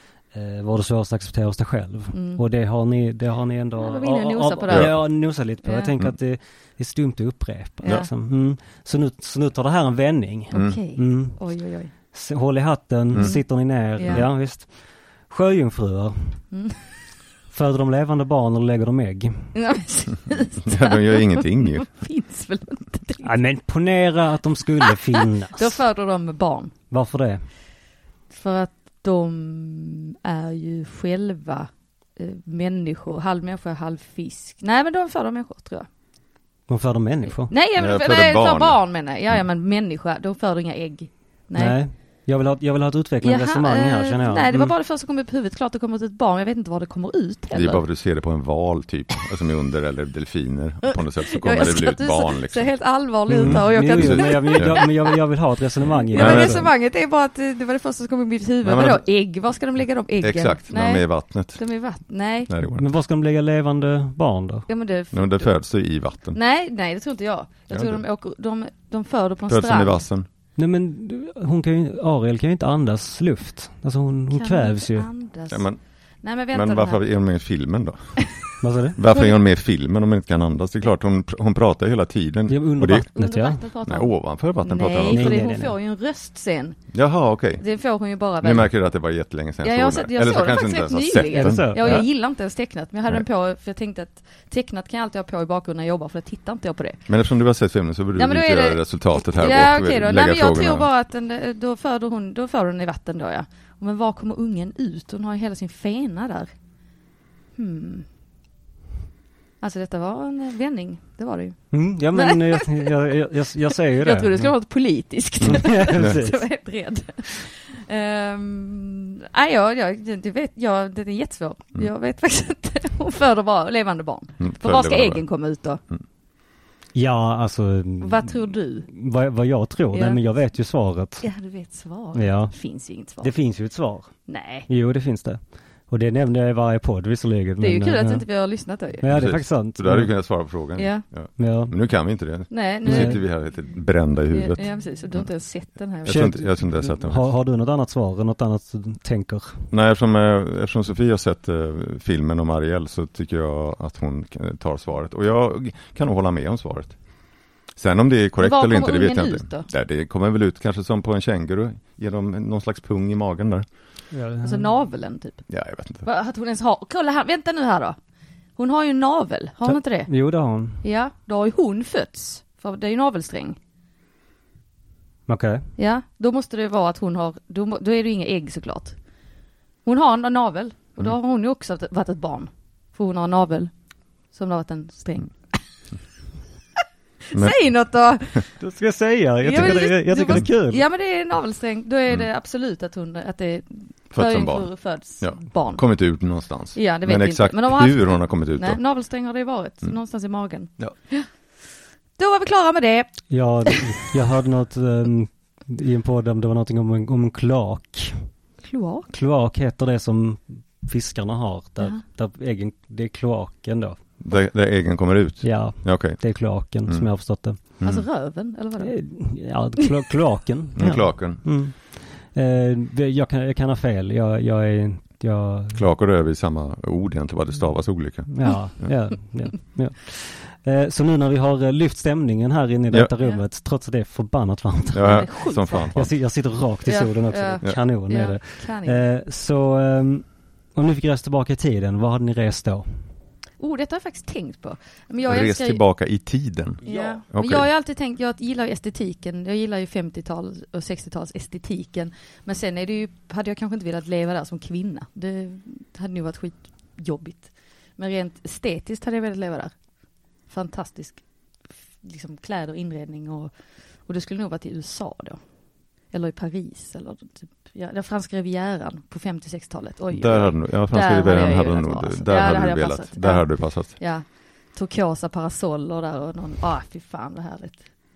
eh, var det svårast att acceptera hos dig själv? Mm. Och det har ni, det har ni ändå... Ja, då vill jag av- nosa på det. av- Ja, nosa lite på. det. Ja. Jag tänker Mm. att det, det är så dumt att upprepa. Ja. Liksom. Mm. Så, nu, så nu tar det här en vändning. Mm. Okej, Mm. oj oj oj. S- Håll i hatten, Mm. sitter ni ner? Ja. Ja, visst. Sjöjungfrur, Mm. föder de levande barn eller lägger de ägg? Ja, men sluta. Ja, de gör ingenting ju. De finns väl inte. Ja, men ponera att de skulle finnas. Då föder de barn, Varför det? för att de är ju själva eh, människor, halv människa, halv fisk. Nej men de föder människor tror jag. De föder människor. Nej, jag, Nej, nej, jag föder, föder nej, barn. barn. barn menar jag. Ja, ja Mm. men människa, de föder inga ägg. Nej. Jag, vill ha, jag vill ha ett utvecklande Jaha, resonemang här eh, känner jag. Nej, det var Mm. bara det första som kom upp i huvudet. Klart det kommer ut ett barn, jag vet inte var det kommer ut Det är heller. bara för att du ser det på en val typ, som är under eller delfiner. På något sätt så kommer jag det bli tror att ett du så- barn. ser Liksom. helt allvarlig ut här och jag Jo, kan Mm. jo, inte- men, jag, men, jag, men jag, jag vill ha ett resonemang i Ja, Nej, men men- resonemanget är bara att eh, det var det första som kom i mitt huvud. Nej, Men men- Vadå, ägg? Var ska de lägga de äggen? Exakt, när de är Nej, i vattnet. de är i vatten. Nej. Nej, det går inte. Men var ska de lägga levande barn då? Ja, men det, Men de föds ju i vatten. nej, nej, det tror inte jag. Jag Ja, tror det- de, åker, de, de föder på en Föds som i strand. vassen. Nej men du, hon kan ju, Ariel kan ju inte andas luft. Alltså hon, hon Kan kvävs inte ju. Andas. Ja, men, nej, men vänta men den här. varför är hon med i filmen då? Vad sa du? Varför är hon med i filmen om hon inte kan andas? Det är klart, hon, hon pratar hela tiden. Ja, Och under det- vattnet Under ja. vattnet pratar Nej, hon. ovanför vatten pratar hon Nej, också. för Nej, det, nej, hon nej. får ju en röst sen. Jaha, okej. Det får hon ju bara Nu väl. märker du att det var jättelänge sedan Ja, jag jag har såg sett- den. jag Eller så såg den kanske inte ens faktiskt har nyligen. Är sett det så? den. Ja, jag Ja. gillar inte ens tecknat, men jag hade Nej. den på för jag tänkte att tecknat kan jag alltid ha på i bakgrunden när jag jobbar, för det tittar inte jag på det. Men eftersom du har sett filmen så vill du Ja, men då inte är göra det- resultatet här Ja och okej då, lägga Nej, men jag frågorna. tror bara att den, eh, då föder hon, då föder hon i vatten då ja. Men var kommer ungen ut? Hon har ju hela sin fena där. Hmm. Alltså detta var en eh, vändning, det var det ju. Mm, ja men jag, jag, jag, jag, jag säger ju det. Mm. Jag trodde det skulle vara något politiskt. Ja, Så jag precis. var helt rädd. Ehm, nej, jag, jag, du vet, jag, det är jättesvårt. Mm. Jag vet faktiskt inte. Hon föder bara levande barn. Mm, För följ var ska det bara. äggen komma ut då? Ja alltså. Mm. Vad tror du? Vad, vad jag tror? Ja. Nej men jag vet ju svaret. Ja, du vet svar. Ja. Det finns ju inget svar. Det finns ju ett svar. nej. Jo, det finns det. Och det nämnde jag i varje podd visserligen. Det är ju men, kul eh, att inte vi har lyssnat då ju. Men ja, det är Precis. faktiskt sant. Så du hade ju kunnat svara på frågan. Ja. Ja. Men nu kan vi inte det. Nej, Nu nu... Nej. sitter vi här helt brända i huvudet. Ja, ja, precis. Och du har inte ens sett den här. Jag tror inte jag, tror inte jag har sett den. Har, har du något annat svar? Något annat du tänker? Nej, eftersom, eh, eftersom Sofie har sett eh, filmen om Ariel så tycker jag att hon k- tar svaret. Och jag kan nog hålla med om svaret. Sen om det är korrekt Var eller inte, det kommer vet jag ungen inte. ut då? Nej, det kommer väl ut kanske som på en känguru, genom någon slags pung i magen där. Alltså naveln typ. Ja, jag vet inte. Va, Att hon ens har... Kolla här, vänta nu här då. Hon har ju en navel, har hon Ta- inte det? Jo, det har hon. Ja, då har ju hon fötts. För det är ju navelsträng. Okej. Ja, då måste det vara att hon har, då, må- då är det ju inga ägg såklart. Hon har en navel och då Mm. har hon ju också varit ett barn. För hon har en navel som har varit en sträng. Men- Säg något då! Du ska jag säga. Jag Ja, tycker, men det, jag du tycker det är kul. Ja men det är en navelsträng, då är det absolut att hon, att det är Född Mm. som föring barn. för- föds Ja. barn. Kommit ut någonstans. Ja, det vet Men vi exakt inte. Men de har haft- hur hon har kommit ut Nej, då? Mm. navelsträng har det ju varit, någonstans i magen. Ja. Då var vi klara med det. Jag, jag hörde något ehm, i en podd om det var någonting om en, om en kloak. Kloak. Kloak heter det som fiskarna har. Jaha. Där, där äggen, det är kloaken då. Där, där äggen kommer ut? Ja, Ja, okej. det är kloaken Mm. som jag har förstått det. Mm. Alltså röven, eller vad det är. Eh, Ja, klo, kloaken. Mm, ja. Klaken. Mm. Eh, det- jag, kan, jag kan ha fel. Jag, jag är... Jag, Klak och röv är samma ord egentligen, Mm. bara det stavas olika. Ja, ja, ja, ja. Eh, Så nu när vi har eh, lyft stämningen här inne i detta Ja. rummet, trots att det är förbannat varmt. Ja, sjukt som fan. Jag, si- jag sitter rakt i Ja, solen också, ja. Det är kanon är Ja, det. kan inte. Eh, Så ehm, om ni fick resa tillbaka i tiden, vad hade ni rest då? Oh, detta har jag faktiskt tänkt på. Men jag Res älskar ju- tillbaka i tiden. Ja. Men Okej. jag har ju alltid tänkt, jag gillar ju estetiken, jag gillar ju 50-tal och 60-tals estetiken. Men sen är det ju, hade jag kanske inte velat leva där som kvinna. Det hade nog varit skitjobbigt. Men rent estetiskt hade jag velat leva där. Fantastisk, f- liksom kläder, inredning och, och det skulle nog varit i USA då. Eller i Paris eller typ, ja, den franska rivieran på 50-60-talet. Oj, Där oj, oj. hade du, ja franska Där hade rivieran jag hade gillat nog, vara, alltså. där Ja, det hade hade du jag velat, passat. där Ja. hade du passat. Ja, turkosa parasoller där och någon, ah fy fan vad härligt.